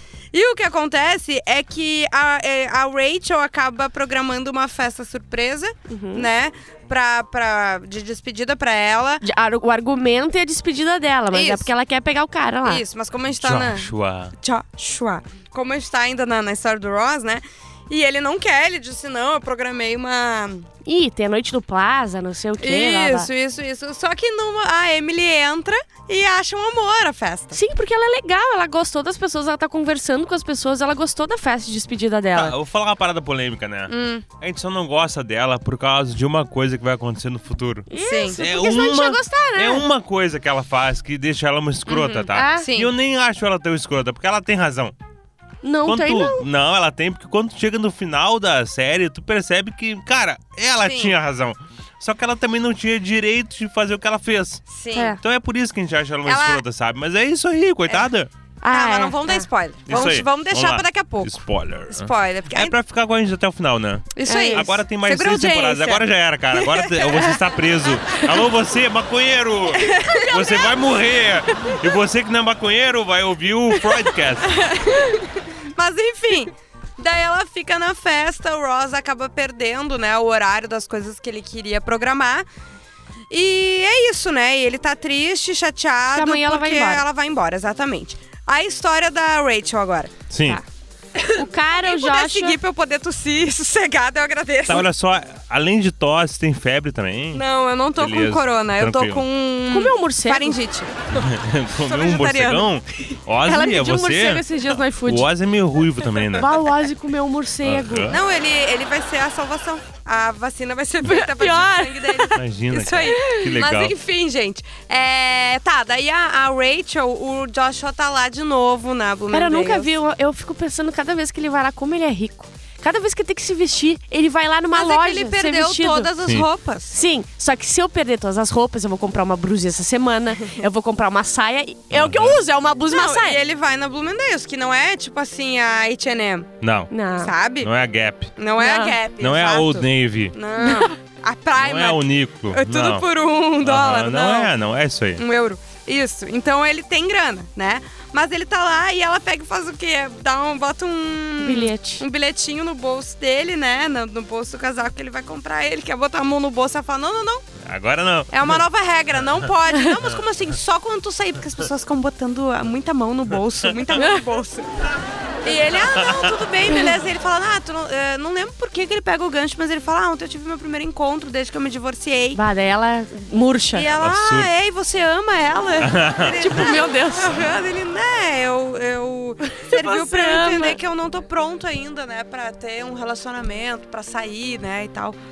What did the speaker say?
E o que acontece é que a, é, a Rachel acaba programando uma festa surpresa, né? Pra, pra, de despedida pra ela. De- ar- O argumento e a despedida dela, mas é Isso. porque ela quer pegar o cara lá. Isso, mas como a gente tá na... Joshua. Joshua. Como está ainda na, na história do Ross, né? E ele não quer, ele disse, não, eu programei uma... Ih, tem a noite do Plaza, não sei o quê. blá, blá. isso, isso, isso. Só que numa, a Emily entra e acha um amor a festa. Sim, porque ela é legal, ela gostou das pessoas, ela tá conversando com as pessoas, ela gostou da festa de despedida Tá, dela. eu vou falar uma parada polêmica, né? Hum. A gente só não gosta dela por causa de uma coisa que vai acontecer no futuro. Sim. É porque senão a gente ia gostar, né? É uma coisa que ela faz que deixa ela uma escrota, tá? Ah, sim. E eu nem acho ela tão escrota, porque ela tem razão. Não quando tem, tu- não. ela tem, porque quando tu chega no final da série, tu percebe que, cara, ela Sim. tinha razão. Só que ela também não tinha direito de fazer o que ela fez. Sim. É. Então é por isso que a gente acha ela uma Ela- escrota, sabe? Mas é isso aí, coitada. Tá, é, mas não vamos tá. dar spoiler. Isso Vamos, aí. vamos deixar lá. pra daqui a pouco. Spoiler. Spoiler. Porque É aí- pra ficar com a gente até o final, né? Isso É aí. isso. Agora tem mais Segura a seis temporadas. audiência. Agora já era, cara. Agora te- você está preso. Alô, você, maconheiro! Você vai morrer! E você que não é maconheiro vai ouvir o Freudcast. é. Mas enfim. Daí ela fica na festa, o Ross acaba perdendo, né, o horário das coisas que ele queria programar. E é isso, né? E ele tá triste, chateado, Porque amanhã ela porque vai embora. ela vai embora, exatamente. A história da Rachel agora. Sim. Tá. O cara, o Se puder Josh. seguir pra eu poder tossir sossegada, eu agradeço. Tá, olha só, além de tosse, tem febre também. Não, eu não tô Beleza, com corona, eu tô tranquilo. com. Comeu um morcego? Faringite. Comeu um vegetariana. morcegão. Ela Osme, é pediu um morcego você. esses dias no iFood. O Oz é meio ruivo também, né? Valose comeu um morcego. Aham. Não, ele, ele vai ser a salvação. A vacina vai ser feita pra Pior. tirar o sangue dele. Imagina. Isso cara. aí. Que legal. Mas enfim, gente. É, tá, daí a, a Rachel, o Joshua tá lá de novo na Bloomingdale's. Cara, eu nunca vi. Eu, eu fico pensando cada vez que ele vai lá como ele é rico. Cada vez que ele tem que se vestir, ele vai lá numa Mas loja é que ele ser perdeu vestido. todas as Sim. roupas. Sim, só que se eu perder todas as roupas, eu vou comprar uma blusa essa semana, eu vou comprar uma saia. e- É o que eu uso, é uma blusa e uma Não, e saia. ele vai na Bloomingdale's, que não é tipo assim a H&M, Não. Não. sabe? Não é a Gap. Não é Ah. Não. a Gap, Não é a exato. Old Navy. Não, a Primark. Não é o Nico. É tudo não. por um dólar, Aham, não. Não é, não. É isso aí. Um euro. Isso. Então ele tem grana, né? Mas ele tá lá e ela pega e faz o quê? Dá um, bota um... Bilhete. Um bilhetinho no bolso dele, né? No, no bolso do casaco que ele vai comprar. Ele quer botar a mão no bolso e ela fala, não, não, não. Agora não. É uma nova regra, não pode. Não, mas como assim? Só quando tu sair, porque as pessoas ficam botando ah, muita mão no bolso, muita mão no bolso. E ele, ah, não, tudo bem, beleza. E ele fala, ah, tu não, eh, não lembro por que, que ele pega o gancho, mas ele fala, ah, ontem eu tive meu primeiro encontro desde que eu me divorciei. Bah, daí ela murcha. E ela, Absurdo. ah, é, e você ama ela? Ele, Tipo, "Ah, meu Deus. aham." Ele, né, eu, eu serviu Você pra eu ama. entender que eu não tô pronto ainda, né, pra ter um relacionamento, pra sair, né, e tal.